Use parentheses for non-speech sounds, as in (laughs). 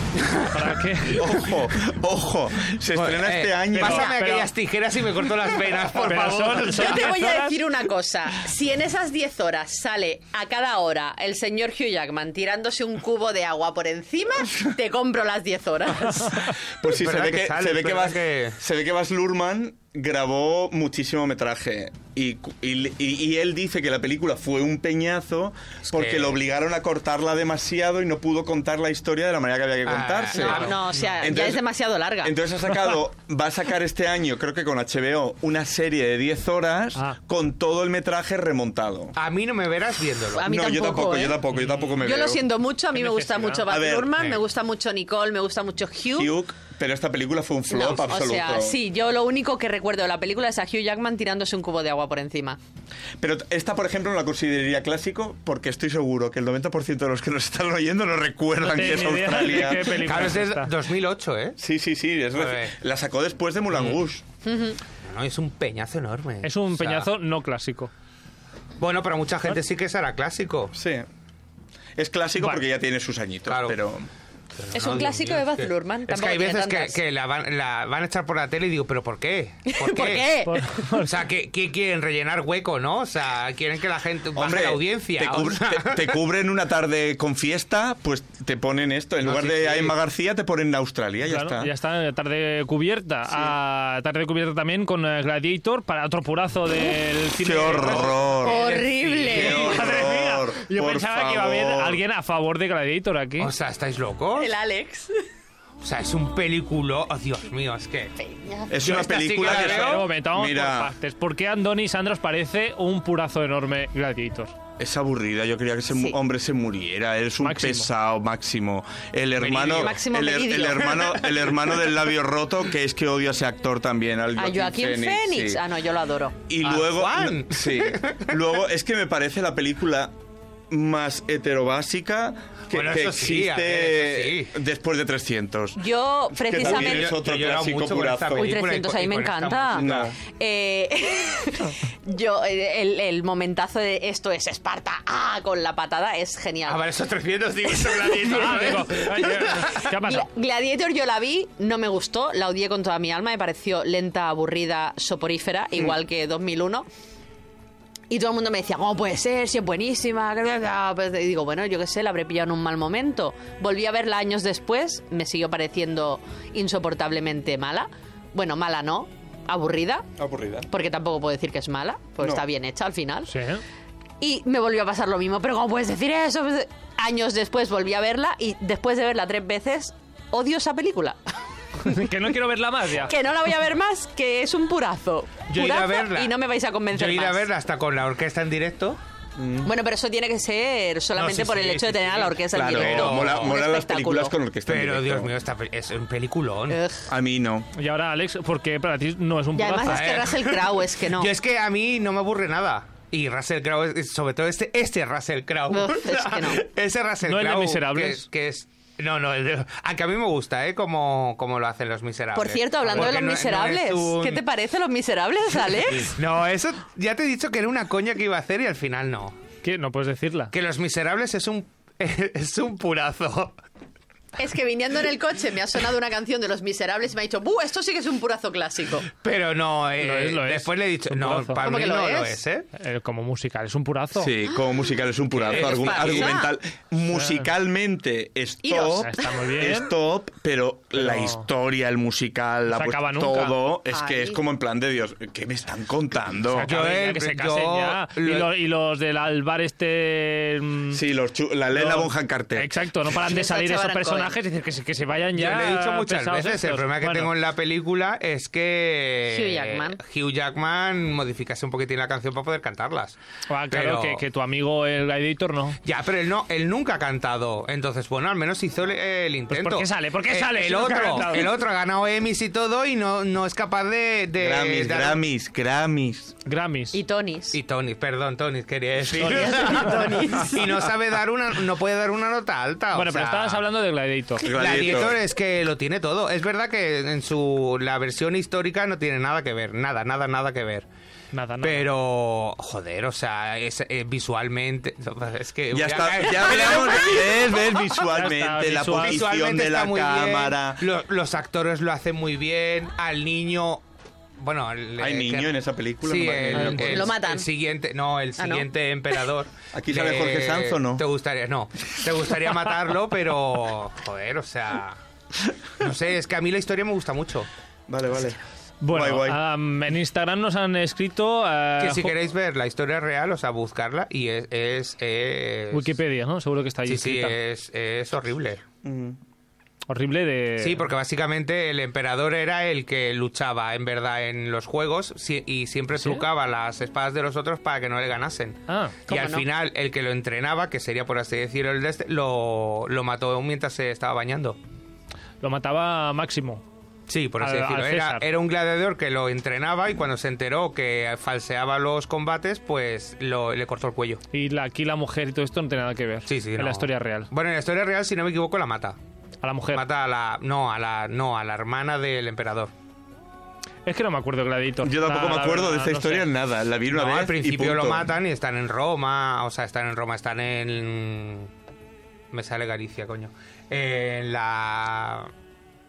¿Para qué? Ojo, ojo. Se estrena Eh, este año. Pásame Pero- aquellas tijeras y me corto las venas, por Pero favor. son- son Yo te 10 voy horas. a decir una cosa. Si en esas 10 horas sale a cada hora el señor Hugh Jackman tirándose un cubo de agua por encima, te compro las 10 horas. Pues sí, Es se verdad ve que que, sale, se es ve que, verdad Bas, que- se ve que Baz Luhrmann grabó muchísimo metraje y, cu- y- y- y él dice que la película fue un peñazo porque que- lo obligaron a cortarla demasiado y no pudo contar la historia de la manera que había que Ah, contarse. Sí. No, Claro. no, o sea, ya Entonces- es demasiado larga. Entonces ha (laughs) sacado, va a sacar este año, creo que con HBO, una serie de 10 horas Ah. con todo el metraje remontado. A mí no me verás viéndolo. A mí no, yo tampoco, tampoco, ¿eh? yo tampoco, yo tampoco me yo veo. lo siento mucho, a mí Qué me gusta necesidad. mucho A Baz ver, Luhrmann, eh. me gusta mucho Nicole, me gusta mucho Hugh. Hugh, pero esta película fue un No, flop absoluto. O sea, sí, yo lo único que recuerdo de la película es a Hugh Jackman tirándose un cubo de agua por encima. Pero t- esta, por ejemplo, no la consideraría clásico porque estoy seguro que el 90% de los que nos están oyendo no recuerdan No que es tengo ni idea de (laughs) Australia. qué película Claro, es de está. 2008, ¿eh? Sí, sí, sí. es Joder. reci- la sacó después de Mm. Moulin Rouge. No, es un peñazo enorme. Es un O sea, peñazo no clásico. Bueno, para mucha gente sí que será clásico. Sí. Es clásico Vale. porque ya tiene sus añitos, Claro. pero... Es No, un Dios clásico mío, de es Baz que- Luhrmann, Es que tampoco hay tiene veces que, tantas. que la, van, la van a echar por la tele y digo, ¿pero por qué? (laughs) ¿Por qué? Por- O sea, que, que quieren rellenar hueco, ¿no? O sea, quieren que la gente baje Hombre, la audiencia. Te, o cub- sea. te- te cubren una tarde con fiesta, pues te ponen esto. En No, lugar sí, de sí. a Emma García, te ponen Australia, ya Claro, está. Ya está, tarde cubierta. Ah, tarde cubierta también con eh, Gladiator para otro purazo del cine. ¡Qué horror! Horrible. Qué horror. (laughs) Madre mía. Yo Por pensaba que iba a haber favor. alguien a favor de Gladiator aquí. (laughs) O sea, ¿estáis locos? El Alex. O sea, es un películo. Oh, Dios mío, es que. Es Yo una esta sí que película la que... veo. Pero un momento, vamos Mira. por partes. ¿Por qué Andoni Sandra os parece un purazo enorme Gladiator? Es aburrida, yo quería que ese mu- Sí. hombre se muriera, es un Máximo. pesado máximo. El hermano, Meridio. Máximo el, her- Meridio. el hermano, (laughs) el hermano del labio roto, que es que odio a ese actor también, al A Joaquín Phoenix. sí. Ah, no, yo lo adoro. Y ¿A luego Juan? (laughs) sí. Luego es que me parece la película más heterobásica que, Bueno, que eso sí, existe a ver, eso sí. después de 300. Yo, que también precisamente. es otro Yo he llorado clásico mucho con esta purazo. Uy, película. y 300, con- ahí y me con esta encanta. música. No. Eh, (laughs) yo, eh, el, el momentazo de esto es Esparta, ah, con la patada, es genial. A ver, Ah, esos 300 (laughs) digo, son Ah, digo, Gladiator. ay, ¿Qué ha pasado? Gla- Gladiator yo la vi, no me gustó, la odié con toda mi alma, me pareció lenta, aburrida, soporífera, igual que 2001. Y todo el mundo me decía, ¿cómo puede ser? Si es buenísima. que bla, bla". Pues, Y digo, bueno, yo qué sé, la habré pillado en un mal momento. Volví a verla años después, me siguió pareciendo insoportablemente mala. Bueno, mala no, aburrida, Aburrida. porque tampoco puedo decir que es mala, porque No. está bien hecha al (laughs) final. Sí, ¿eh? Y me volvió a pasar lo mismo. Pero ¿cómo puedes decir eso? Años después volví a verla y después de verla tres veces, odio esa (laughs) película. que no quiero verla más ya. que no la voy a ver más, que es un purazo. Yo iré a Purazo verla. Y no me vais a convencer Yo iré a más. verla hasta con la orquesta en directo. Bueno, pero eso tiene que ser solamente No, sí, por el sí, hecho de sí, tener sí. a la orquesta Claro, en directo. mola, Un mola las espectáculo. películas con orquesta en Pero, Dios directo. mío, esta pe- es un peliculón. Ugh. A mí no. Y ahora, Alex, porque para ti no es un Y además purazo. es que eh. Russell Crowe es que no. Yo es que a mí no me aburre nada. Y Russell Crowe, es- sobre todo este, este Russell Crowe. Uf, es que no. (laughs) Ese Russell ¿No el de Crowe. Miserables? Que, que es. No, no, el de- aunque a mí me gusta, ¿eh? Como, como lo hacen los miserables. Por cierto, hablando de Porque los no- no miserables, es un- ¿qué te parece los miserables, Alex? No, eso ya te he dicho que era una coña que iba a hacer y al final no. ¿Qué? No puedes decirla. (laughs) Que Los Miserables es un es un purazo. Es que viniendo en el coche me ha sonado una canción de Los Miserables y me ha dicho, ¡buh! Esto sí que es un purazo clásico. Pero no, eh, Lo es, lo es. después le he dicho, Un no, brazo. para ¿Cómo mí que lo no lo es? es, ¿eh? Eh, como musical, es un purazo. Sí, como musical es un purazo. ¿Qué les argu- pasa? argumental. Musicalmente es Iros. top. Está muy bien. Es top, pero la historia, el musical, la se puesta- acaba nunca. todo, es Ay. que es como en plan de Dios, ¿qué me están contando? Que acaben ya, que se casen Yo- ya. lo- Y, los, y los del Alvar este... mm, Sí, los chu- la Lena los- Bonham Carter. Exacto, no paran de Sacha salir esos Baron Cohen. personajes y decir que se, que se vayan Yo ya. le he dicho muchas pesados veces, el estos. problema que Bueno, tengo en la película es que Hugh Jackman. Hugh Jackman modificase un poquitín la canción para poder cantarlas. ah, claro, Pero- que, que tu amigo el editor no. Ya, pero él no, él nunca ha cantado. Entonces, bueno, al menos hizo el, el intento. Pues, ¿por qué sale? ¿Por qué Eh, sale si El nunca ha otro, cantado? el otro ha ganado Emmys y todo y no, no es capaz de. de Grammys, de- Grammys, Grammys. Grammys. Y Tonis. Y Tony, perdón, Tony, quería decir. Tonys, (laughs) Tonys. y no sabe dar una, no puede dar una nota alta. o bueno, pero sea, estabas hablando de Gladiator. Gladiator es que lo tiene todo. Es verdad que en su la versión histórica no tiene nada que ver, nada, nada, nada que ver. Nada, nada. Pero joder, o sea, es, eh, visualmente (laughs) es que (laughs) Ya voy a está, caer. (laughs) ya hablamos de ver visualmente, Ya la está, visual- posición Visualmente de está la muy cámara. bien. Lo- los actores lo hacen muy bien. Al niño, bueno, el- ¿Hay eh, niño que- en esa película? Sí, No me- el- no me el- acuerdo. Lo matan. El siguiente, no, el Ah, ¿no? siguiente emperador. (laughs) Eh, Aquí sale Jorge Sanz, ¿o no? Te gustaría, no, te gustaría matarlo, pero joder, o sea, no sé, es que a mí la historia me gusta mucho. Vale, vale. Bueno, Guay, guay. am, en Instagram nos han escrito... eh, Que si jo- queréis ver la historia real, o sea, buscarla y es, es, es- Wikipedia, ¿no? Seguro que está ahí Sí, sí, eh. escrita. es, es horrible. Horrible de... Sí, porque básicamente el emperador era el que luchaba en verdad en los juegos si- y siempre trucaba las espadas de los otros para que no le ganasen. Ah, y ¿cómo al no? final el que lo entrenaba, que sería por así decirlo el de este, lo, lo mató mientras se estaba bañando. lo mataba Máximo. Sí, por así Al- al decirlo. Era, César. era un gladiador que lo entrenaba y cuando se enteró que falseaba los combates, pues lo, le cortó el cuello. Y la, aquí la mujer y todo esto no tiene nada que ver. Sí, sí. En no. la historia real. Bueno, en la historia real, si no me equivoco, la mata. A la mujer. Mata a la. No, a la. No, a la hermana del emperador. Es que no me acuerdo de Gladiator. Yo tampoco La- me la acuerdo de verdad, esta no sé. historia, nada. La vi una No, vez. al y principio lo punto. matan y están en Roma, o sea, están en Roma, están en... Me sale Galicia, coño. En la...